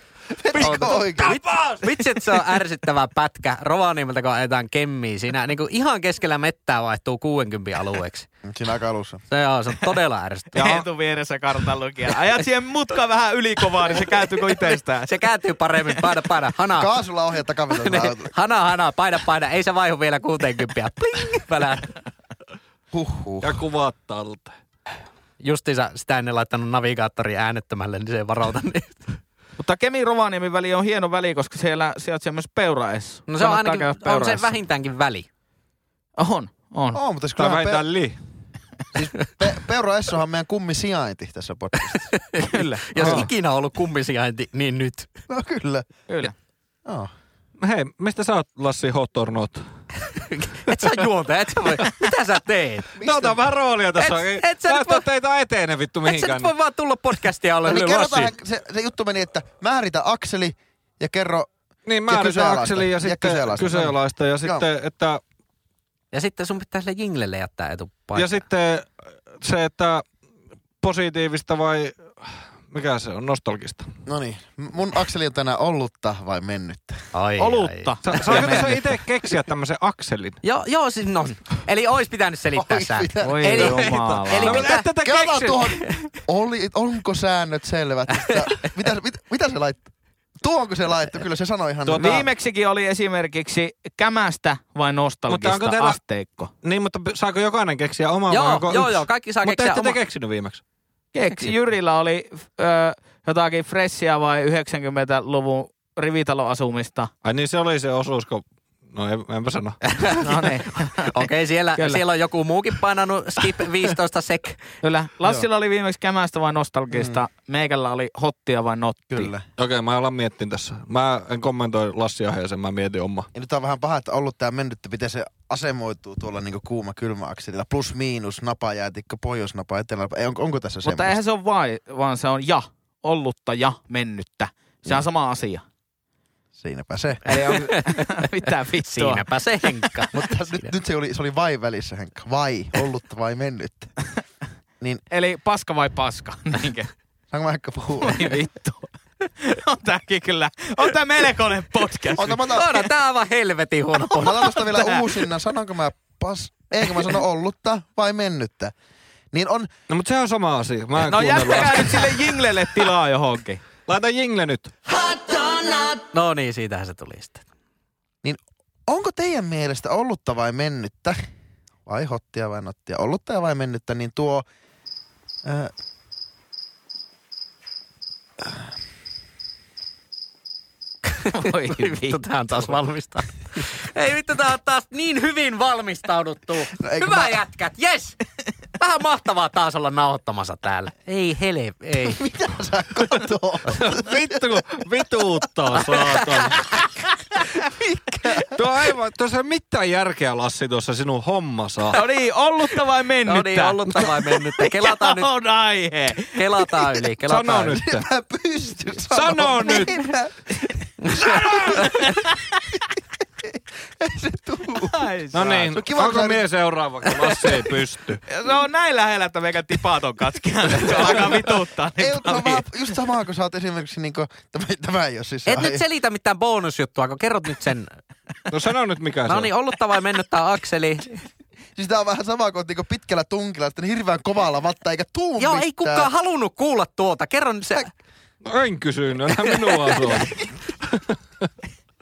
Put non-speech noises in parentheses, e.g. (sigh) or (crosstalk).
Vetikö oikein? Tapas! Vitsi, että se on ärsyttävä pätkä. Rovaniemeltä, kun ajetaan kemmiä siinä. Niin kuin ihan keskellä mettää vaihtuu 60 alueeksi. Siinä aika alussa. Se on, se on todella ärsyttävää. Eetu vieressä kartan lukija. Ajat siihen mutkaan vähän ylikovaa, niin se kääntyy kuin (laughs) itsestään. Se kääntyy paremmin. Paina, paina. Hana. Kaasulla ohjaa takavirta. Niin. Hana, hana. Paina, paina. Ei se vaihu vielä 60. Pling. Pälä. Huhhuh. ja kuvat talteen. Justiinsa sitä ennen laittanut navigaattori äänettömälle, niin se ei varauta niitä. Mutta Kemi-Rovaniemen väli on hieno väli, koska siellä sijaitsee myös Peuraessa. No se on ainakin, on se Peuraessa. vähintäänkin väli. On, on. Oo, mutta siis Tai kyllä pe- vähintään li. pe- Peura Essohan on meidän kummi sijainti tässä podcastissa. (laughs) Kyllä. Jos Joo. ikinä on ollut kummisijainti, niin nyt. No kyllä. Kyllä. Joo. Hei, mistä sä oot Lassi Hotornot? Et sä juonta, et sä voi. Mitä sä teet? No otan vähän roolia tässä. Et- Et, et sä nyt et voi- teitä etene vittu Et sä mihinkään. nyt voi vaan tulla podcastia No olemaan. niin Lassi. kerrotaan, se, se juttu meni, että määritä Akseli ja kerro, Niin määritään kyseenalaista. Akseli ja Ja sitten kyseenalaista. kyseenalaista. Ja sitten, että, Ja sitten sun pitää sille jinglelle jättää etupaikka. ja sitten se, että positiivista vai mikä se on, nostalgista. no niin, mun Akseli on tänään ollutta vai mennyttä. Ai, Olutta. Ah. Sä, saanko sä itse keksiä tämmöisen Akselin? Joo, joo, siis no. Eli ois pitänyt selittää Ois säännöt. pitänyt. Voi Eli- jumala. eli No, mitä- mutta et tätä Kerrotaan keksi. tuohon, oli, onko säännöt selvät? Että, mitä, mit, mitä se laittoi? Tuonko se laittoi? Kyllä se sanoi ihan... Tuota- Viimeksikin oli esimerkiksi kämästä vai nostalgista Mutta onko teillä- asteikko. Niin, mutta p- saako jokainen keksiä oman vai Joo, onko joo, yksi? joo, kaikki saa Mutta keksiä ette te oma- keksinyt viimeksi. Keksi. Jyrillä oli ö, jotakin fressiä vai 90-luvun rivitaloasumista. Ai niin, se oli se osuus, kun... No en, enpä sano. No niin, Okei, siellä, Kyllä. siellä on joku muukin painanut skip 15 sek. kyllä. Lassilla oli viimeksi kämästä vai nostalgista. Mm. Meikällä oli hottia vai nottia. Kyllä. Okei, mä alan miettiä tässä. Mä en kommentoi Lassia heisen, mä mietin oma. Ja nyt on vähän paha, että ollut tää mennyt, että miten se asemoituu tuolla niinku kuuma kylmä akselilla. Plus miinus, napajäätikkö, pohjoisnapa, etelänapa. Ei, onko, onko tässä Mutta semmoista? eihän se ole vai, vaan se on ja, ollutta ja mennyttä. Se on sama asia. (laughs) Siinäpä se. Eli on, mitä vittua. Siinäpä se Henkka. Mutta (laughs) nyt, nyt se, oli, se oli vai välissä, Henkka. Vai, ollutta vai mennyt. (laughs) Eli paska vai paska? (laughs) Niinkö? Saanko mä Henkka puhua? Ei vittu. On tääkin kyllä. On tää melkoinen podcast. No Ota, mä otan, Tuoda, tää on aivan helvetin huono mä pohja. otan musta vielä Tää. uusinnan. Sanonko mä pas... Eikö mä sano ollutta vai mennyttä? Niin on... No mutta se on sama asia. Mä en No kuunnellut jättäkää äsken. nyt sille jinglelle tilaa johonkin. Laita jingle nyt. No niin, siitähän se tuli sitten. Niin onko teidän mielestä ollutta vai mennyttä? Vai hottia vai nottia? Ollutta vai mennyttä? Niin tuo... Äh, Voi Vittu, tää on taas valmista. (laughs) Ei vittu, tää on taas niin hyvin valmistauduttu. No, eikö Hyvä mä- jätkät, jes! Vähän mahtavaa taas olla nauhoittamassa täällä. Ei hele, ei. mitä sä kotoo? Vittu, kun vituuttaa saatana. Mikä? Tuo aivan, tuossa ei mitään järkeä Lassi tuossa sinun hommassa. No niin, ollutta vai mennyttä? No niin, ollutta vai mennyttä. Kelataan nyt, Mikä (laughs) on aihe? kelataan yli, kelataan Sano yli. No nyt. Mä pystyn Sano sanomaan. nyt! Minä- Ai No saa. niin, on kiva, onko kun sä- mie seuraava, kun Lassi ei pysty? Se on näin lähellä, että meikä tipat on katkealla. Se alkaa vituttaa. niin Ei, mutta on paljon. vähän just samaa, kun sä oot esimerkiksi niinku... Tämä, tämä ei oo siis... Et aihe. nyt selitä mitään bonusjuttua, kun kerrot nyt sen. No sano nyt mikä se No on. niin, ollutta vai mennyttä Akseli. Siis tää on vähän sama kuin niinku pitkällä tunkilla, että hirveän kovalla vatta eikä tuu Joo, ei mitään. kukaan halunnut kuulla tuota. Kerro nyt se. No en kysynyt, enää minua sua.